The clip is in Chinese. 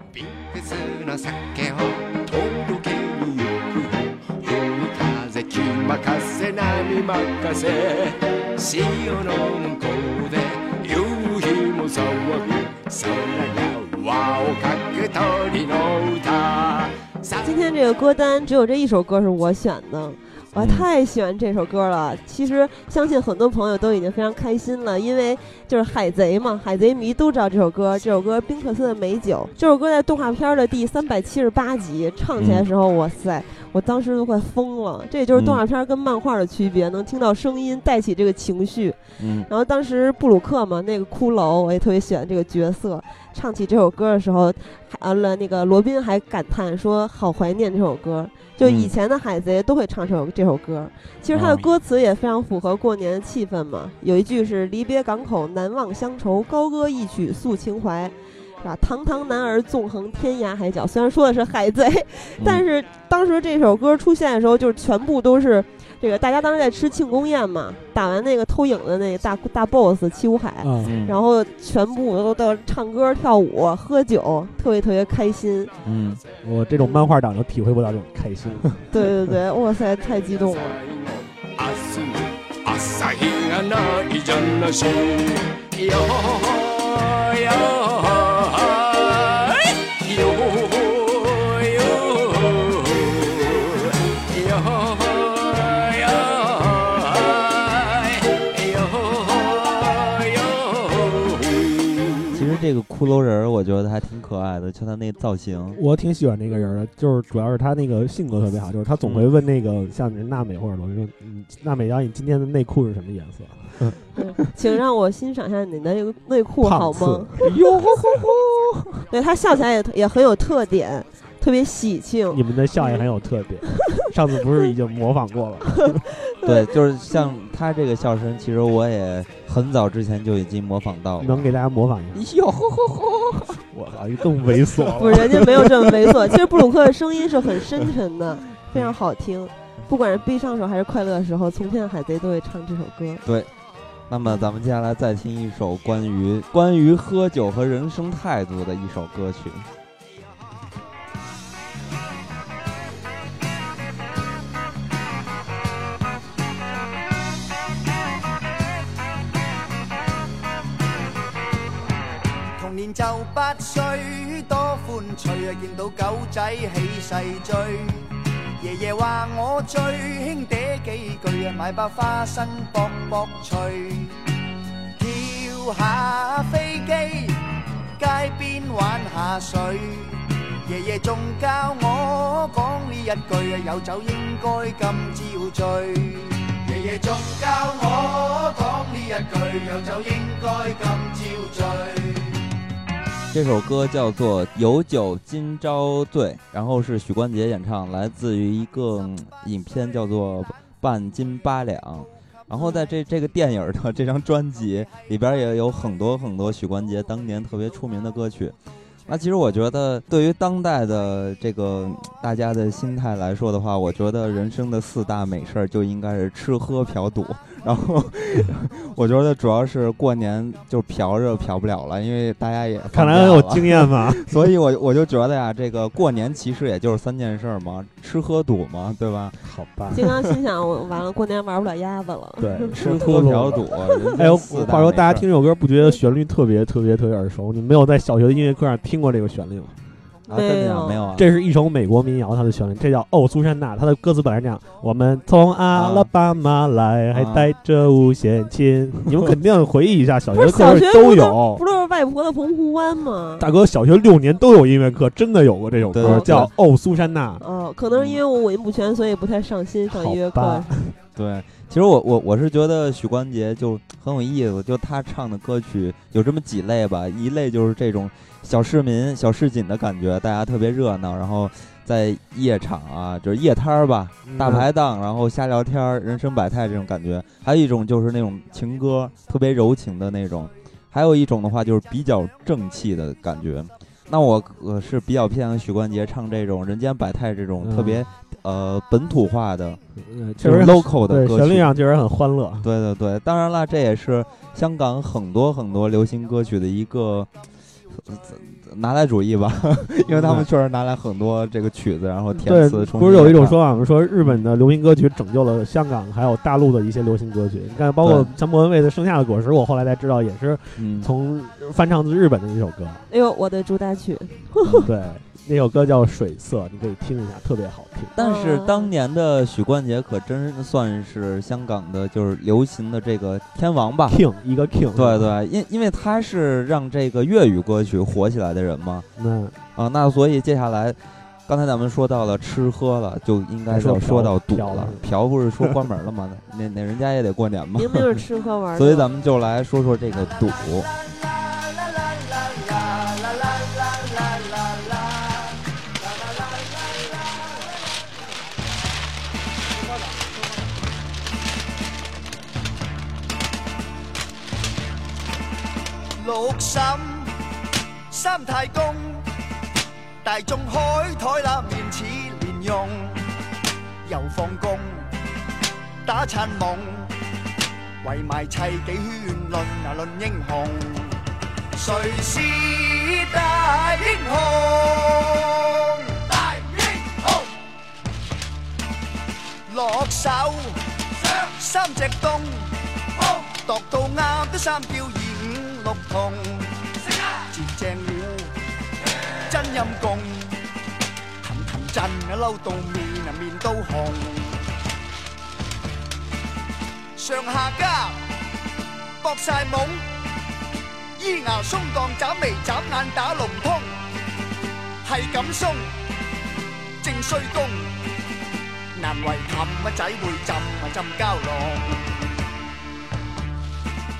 ーズの酒を届けに行くよ夜風気任せ波任せ潮の向こうで夕日も騒ぐ空が輪をかけ鳥の歌さ今天这个歌单只有这一首歌是我选的，我还嗯太喜欢这首歌了。其实相信很多朋友都已经非常开心了，因为就是海贼嘛，海贼迷都知道这首歌。这首歌《宾克斯的美酒》，这首歌在动画片的第三百七十八集唱起来的时候，哇塞，我当时都快疯了。这也就是动画片跟漫画的区别，能听到声音带起这个情绪。嗯，然后当时布鲁克嘛，那个骷髅，我也特别喜欢这个角色。唱起这首歌的时候，啊了，那个罗宾还感叹说：“好怀念这首歌。”就以嗯前的海贼都会唱这首这首歌，其实它的哦歌词也非常符合过年的气氛嘛。有一句是“离别港口难忘乡愁，高歌一曲诉情怀”，是吧？堂堂男儿纵横天涯海角。虽然说的是海贼，嗯但是当时这首歌出现的时候，就是全部都是这个大家当时在吃庆功宴嘛，打完那个偷影的那个大大 boss 七武海，嗯，嗯然后全部都到唱歌、跳舞、喝酒，特别特别开心。嗯，我这种漫画党就体会不到这种 开心。对对对，嗯哇塞，太激明动日 了！の朝日がないじゃなしよーよーよーよーよーよー其实这个骷髅人儿我觉得还挺可爱的，就他那个造 型，我挺喜欢这个人的，就是主要是他那个性格特别好，就是他总会嗯问那个像是娜美或者罗宾说，嗯，娜美，然后你今天的内裤是什么颜色？对请让我欣赏一下你的那个内裤好胖吗次？哟吼吼吼！对他笑起来也也很有特点，特别喜庆。你们的笑也很有特 点。上次不是已经模仿过了吗？对，就是像他这个笑声，其实我也很早之前就已经模仿到了。能给大家模仿一 下？哟吼吼吼！我操，更猥琐了。不是，人家没有这么猥琐。其实布鲁克的声音是很深沉的，非常好听。不管是悲伤的时候还是快乐的时候，从前的海贼都会唱这首歌。那么咱们接下来再听一首关于关于喝酒和人生态度的一首歌曲。童年就八歲，多歡趣啊！見到狗仔起勢追，爺爺話我醉，兄弟幾句啊，買包花生博博脆，跳下飛機，街邊玩下水，爺爺爺仲教我講呢一句啊，有酒應該今朝醉。爺爺仲教我講呢一句，有酒應該今朝醉。这首歌叫做《有酒今朝醉》，然后是许冠杰演唱，来自于一个嗯影片叫做《半斤八两》。然后在这这个电影的这张专辑里边也有很多很多许冠杰当年特别出名的歌曲。那其实我觉得，对于当代的这个嗯大家的心态来说的话，我觉得人生的四大美事儿就应该是吃喝嫖赌。然后 我觉得主要是过年就嫖着嫖不了了，因为大家也看来放假很有了经验嘛。所以我我就觉得呀，这个过年其实也就是三件事儿嘛，吃喝赌嘛，对吧？好吧，金刚心想，我完了，过年玩不了鸭子 了。对，吃秃喝噜嫖赌。哎呦，四话说大家美事儿听这首歌不觉得旋律特别特别特别耳熟？你没有在小学的音乐课上听过这个旋律吗？啊，真的没呀有没有啊，这是一首美国民谣，它的旋律，这叫《哦，苏珊娜》，它的歌词本来是这样：我们从阿啊拉巴马来，还带着五弦琴。你们肯定回忆一下，小学不的是课小本学都不有不。都是外婆的澎湖湾吗？大哥，小学六年都有音乐课，真的有过这首对歌，对叫《哦，苏珊娜》。哦，可能是因为我五音不全，所以不太上心上音乐课好吧。对。其实我我我是觉得许冠杰就很有意思，就他唱的歌曲有这么几类吧，一类就是这种小市民、小市井的感觉，大家特别热闹，然后在夜场啊，就是夜摊儿吧，大嗯排档，然后瞎聊天儿，人生百态这种感觉。还有一种就是那种情歌，特别柔情的那种。还有一种的话就是比较正气的感觉。那我呃是比较偏向许冠杰唱这种人间百态这种嗯特别、呃本土化的、嗯，这确种实 local 的对歌旋律曲。上确实很欢乐。对对对，当然了，这也是香港很多很多流行歌曲的一个呃拿来主义吧， 因为他们确实拿来很多这个曲子，然后填嗯对，词重新演唱。不是有一种说法吗？说日本的流行歌曲拯救了香港，还有大陆的一些流行歌曲。你看，包括对像莫文蔚的《盛夏的果实》，我后来才知道也是嗯，从翻唱自日本的一首 歌。哎呦，我的主打 曲，对，那首歌叫《水色》，你可以听一下，特别好 听。但是嗯当年的许冠杰可真算是香港的，就是流行的这个天王吧。 King 一个 King，对，对，因因为他是让这个粤语歌曲火起来的人嘛，那啊，那所以接下来，刚才咱们说到了吃喝了，就应该还说要说嫖到赌嫖了了。嫖不是说关门了吗？那那人家也得过年嘛，明明是吃喝 玩乐。所以咱们就来说说这个赌。六婶三太公，大眾開台啦，面似蓮蓉，又放工打殘夢，圍埋砌幾圈論啊論英雄，誰是大英雄？大英雄落手三隻東。度到啱都三叫二五六同，接正了，真陰公，騰騰震啊嬲到面啊面都紅，上下家搏晒懵，依牙鬆當斬眉斬眼打龍通，係咁鬆，正衰公，難為氹啊仔會浸啊浸膠囊。